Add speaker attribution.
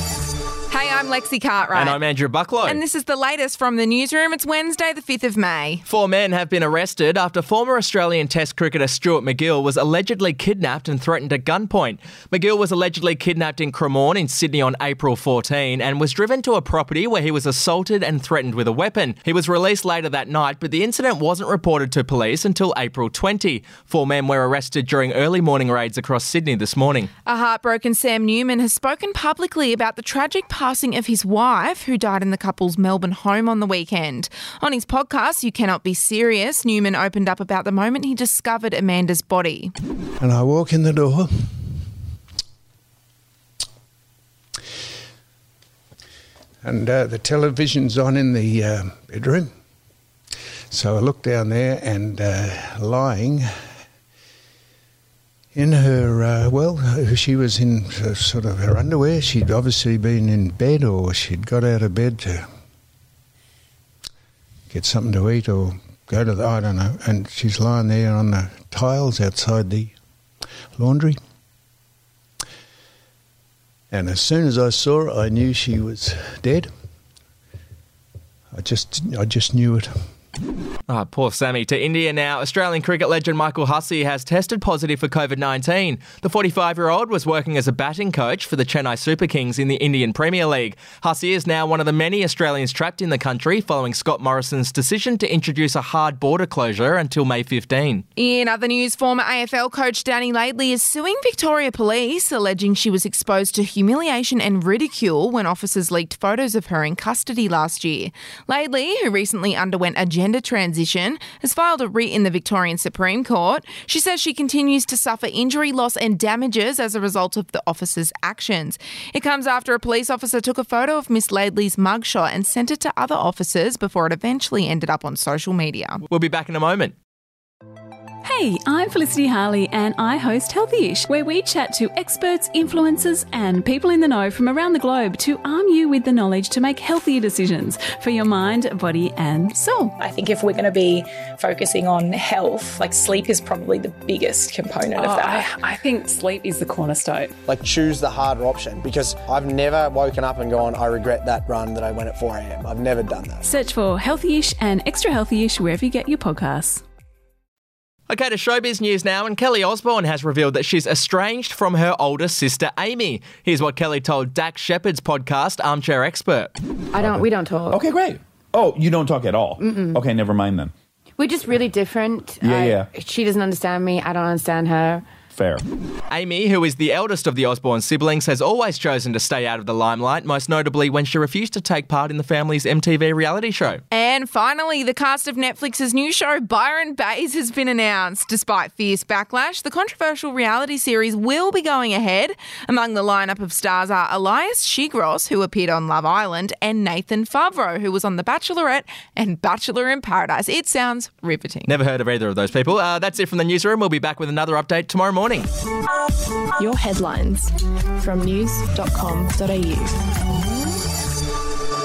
Speaker 1: Lexi Cartwright.
Speaker 2: And I'm Andrew Bucklow.
Speaker 1: And this is the latest from the newsroom. It's Wednesday, the 5th of May.
Speaker 2: Four men have been arrested after former Australian Test cricketer Stuart MacGill was allegedly kidnapped and threatened at gunpoint. MacGill was allegedly kidnapped in Cremorne in Sydney on April 14 and was driven to a property where he was assaulted and threatened with a weapon. He was released later that night, but the incident wasn't reported to police until April 20. Four men were arrested during early morning raids across Sydney this morning.
Speaker 1: A heartbroken Sam Newman has spoken publicly about the tragic passing of his wife, who died in the couple's Melbourne home on the weekend. On his podcast, You Cannot Be Serious, Newman opened up about the moment he discovered Amanda's body.
Speaker 3: And I walk in the door. And uh, the television's on in the uh, bedroom. So I look down there and uh, lying in her, uh, well, she was in uh, sort of her underwear. She'd obviously been in bed or she'd got out of bed to get something to eat or go to the, I don't know. And she's lying there on the tiles outside the laundry. And as soon as I saw her, I knew she was dead. I just, I just knew it.
Speaker 2: Ah, poor Sammy. To India now. Australian cricket legend Michael Hussey has tested positive for COVID 19. The 45 year old was working as a batting coach for the Chennai Super Kings in the Indian Premier League. Hussey is now one of the many Australians trapped in the country following Scott Morrison's decision to introduce a hard border closure until May 15.
Speaker 1: In other news, former AFL coach Dani Laidley is suing Victoria Police, alleging she was exposed to humiliation and ridicule when officers leaked photos of her in custody last year. Laidley, who recently underwent a gender transition, has filed a writ in the Victorian Supreme Court. She says she continues to suffer injury, loss, and damages as a result of the officer's actions. It comes after a police officer took a photo of Miss Laidley's mugshot and sent it to other officers before it eventually ended up on social media.
Speaker 2: We'll be back in a moment.
Speaker 4: Hey, I'm Felicity Harley and I host Healthyish, where we chat to experts, influencers, and people in the know from around the globe to arm you with the knowledge to make healthier decisions for your mind, body, and soul.
Speaker 5: I think if we're going to be focusing on health, like sleep is probably the biggest component
Speaker 4: Oh,
Speaker 5: of that.
Speaker 4: I, I think sleep is the cornerstone.
Speaker 6: Like choose the harder option because I've never woken up and gone, I regret that run that I went at 4 a.m. I've never done that.
Speaker 4: Search for Healthyish and Extra Healthyish wherever you get your podcasts.
Speaker 2: Okay, to showbiz news now, and Kelly Osbourne has revealed that she's estranged from her older sister Amy. Here's what Kelly told Dax Shepard's podcast, Armchair Expert.
Speaker 7: I don't. We don't talk.
Speaker 8: Okay, great. Oh, you don't talk at all.
Speaker 7: Mm-mm.
Speaker 8: Okay, never mind then.
Speaker 7: We're just really different.
Speaker 8: Yeah,
Speaker 7: I-
Speaker 8: yeah.
Speaker 7: She doesn't understand me. I don't understand her.
Speaker 8: Fair.
Speaker 2: Amy, who is the eldest of the Osbourne siblings, has always chosen to stay out of the limelight, most notably when she refused to take part in the family's MTV reality show.
Speaker 1: And finally, the cast of Netflix's new show, Byron Baes, has been announced. Despite fierce backlash, the controversial reality series will be going ahead. Among the lineup of stars are Elias Tsigros, who appeared on Love Island, and Nathan Favro, who was on The Bachelorette and Bachelor in Paradise. It sounds riveting.
Speaker 2: Never heard of either of those people. Uh, that's it from the newsroom. We'll be back with another update tomorrow morning.
Speaker 9: Your headlines from news.com.au.